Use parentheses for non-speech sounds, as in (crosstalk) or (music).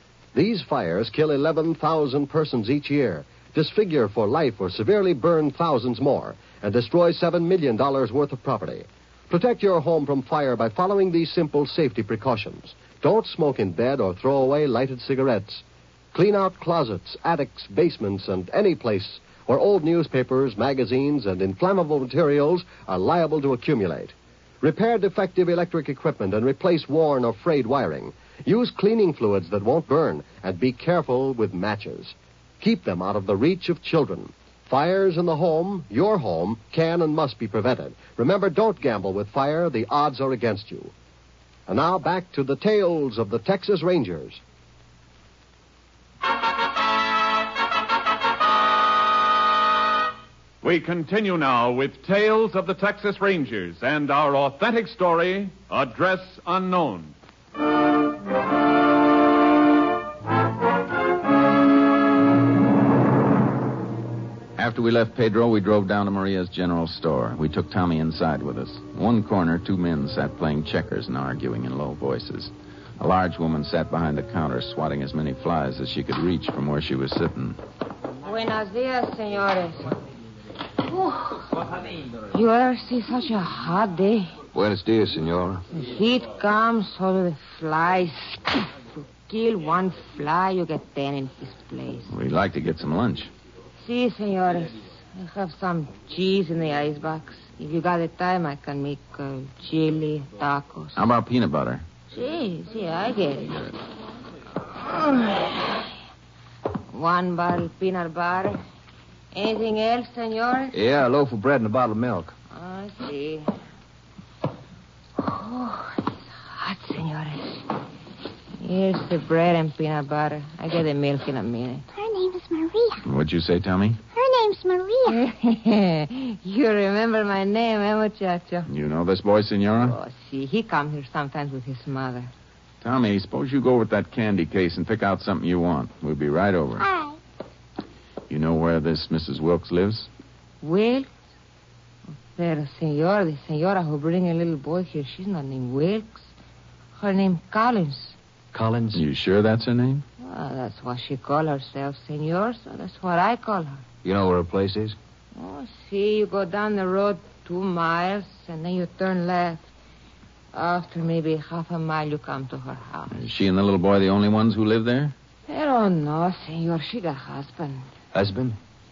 These fires kill 11,000 persons each year, disfigure for life or severely burn thousands more, and destroy $7 million worth of property. Protect your home from fire by following these simple safety precautions. Don't smoke in bed or throw away lighted cigarettes. Clean out closets, attics, basements, and any place where old newspapers, magazines, and inflammable materials are liable to accumulate. Repair defective electric equipment and replace worn or frayed wiring. Use cleaning fluids that won't burn, and be careful with matches. Keep them out of the reach of children. Fires in the home, your home, can and must be prevented. Remember, don't gamble with fire. The odds are against you. And now back to the tales of the Texas Rangers. We continue now with Tales of the Texas Rangers and our authentic story, Address Unknown. After we left Pedro, we drove down to Maria's general store. We took Tommy inside with us. In one corner, two men sat playing checkers and arguing in low voices. A large woman sat behind the counter, swatting as many flies as she could reach from where she was sitting. Buenos dias, senores. You ever see such a hot day? Buenos dias, senor. The heat comes, so do the flies. You kill one fly, you get ten in his place. We'd like to get some lunch. See, senores, I have some cheese in the icebox. If you got the time, I can make uh, chili, tacos. How about peanut butter? See, see, I get it. One bottle peanut butter. Anything else, senores? Yeah, a loaf of bread and a bottle of milk. I see. Oh, it's hot, senores. Here's the bread and peanut butter. I get the milk in a minute. (laughs) Her name is Maria. What'd you say, Tommy? Her name's Maria. you remember my name, eh, muchacho? You know this boy, Senora? Oh, see, he comes here sometimes with his mother. Tommy, suppose you go with that candy case and pick out something you want. We'll be right over. Hi. You know where this Mrs. Wilkes lives? Will? Pero, senor, the senora who bring a little boy here, she's not named Wilkes. Her name Collins. Collins? You sure that's her name? Well, that's what she call herself, senor, so that's what I call her. You know where her place is? Oh, see, you go down the road two miles, and then you turn left. After maybe half a mile, you come to her house. Is she and the little boy the only ones who live there? Pero no, senor, she got husband. Husband?